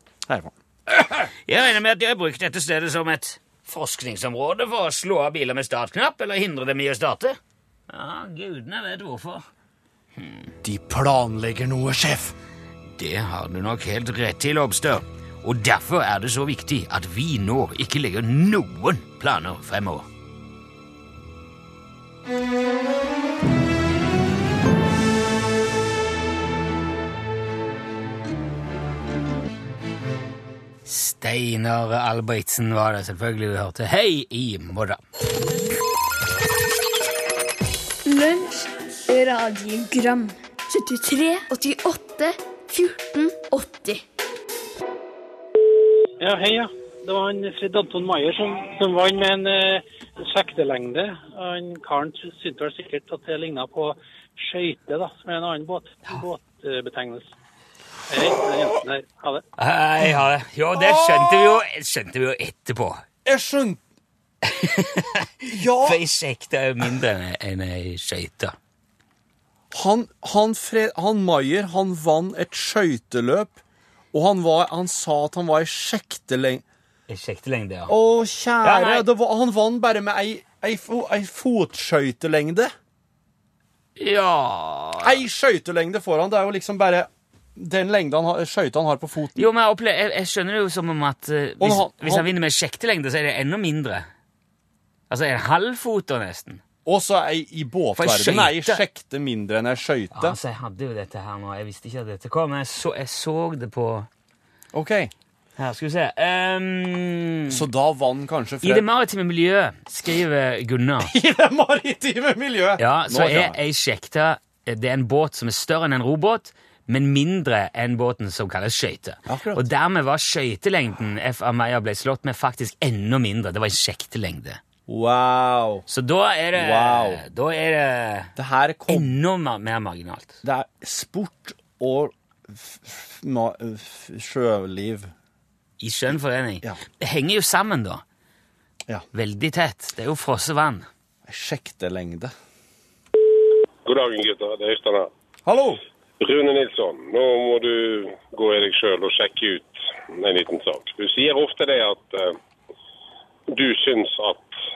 Her var han. Jeg regner med at de har brukt dette stedet som et forskningsområde for å slå av biler med startknapp, eller hindre dem i å starte. Ja, gudene vet hvorfor. De planlegger noe, sjef. Det har du nok helt rett i, Lobster. Og derfor er det så viktig at vi nå ikke legger noen planer fremover. Steinar Albertsen var det selvfølgelig vi hørte. Hei i morgen. Lunsj, radiogram 73, 88, 14, 80 Ja, hei, ja. Det var han Fred Anton Maier som, som vant med en eh, sektelengde. Han karen syntes vel sikkert at det ligna på skøyte, da, som er en annen båt. Båtbetegnelse. Hei, den jenten her. Ha det. Hei, ha det. Jo, det skjønte vi jo, skjønte vi jo etterpå. Jeg skjønte Ja, For ei sekte er jo mindre enn- enn ei skøyte. han, han, Fred, han Maier, han vant et skøyteløp, og han, var, han sa at han var i sjekteleng... Ei sektelengde, ja. Å, Ja, kjære, nei. det var, han vant bare med ei, ei, fo- ei fotskøytelengde. Ja Ei skøytelengde foran, det er jo liksom bare den lengden han har, skøyta han har på foten. Jo, men jeg, opple- jeg, jeg skjønner det jo som om at eh, Og hvis, han- hvis han han- vinner med sjektelengde, så er det enda mindre. Altså en halv fot da, nesten. Og så ei i båtverdenen er ei skøyte. sjekte mindre enn ei skøyte. Altså, jeg hadde jo dette her nå. Jeg visste ikke at dette kom. men Jeg så, jeg så det på altså. Ok, Her, skal vi se. Ehm, så da vann kanskje I det Fred maritime miljøet, skriver Gunnar I det maritime miljøet! Ja, Nå så er skjønner jeg. ei sjekte Det er en båt som er større enn en robåt, men mindre enn båten som kalles skøyte. Akkurat. Og dermed var skøytelengden F.A. Meyer ble slått med, faktisk enda mindre. Det var en sjektelengde. Wow. Så da er det Wow. Da er det Det her kom enda ma- mer marginalt. Det er sport og f f ma- f sjøliv. I skjønn forening. Ja. Det henger jo sammen, da. Ja. Veldig tett. Det er jo frosset vann. Ei sjektelengde. God dagen, gutter. Det er Øystein her. Hallo! Rune Nilsson, nå må du gå i deg sjøl og sjekke ut en liten sak. Du sier ofte det at eh, du syns at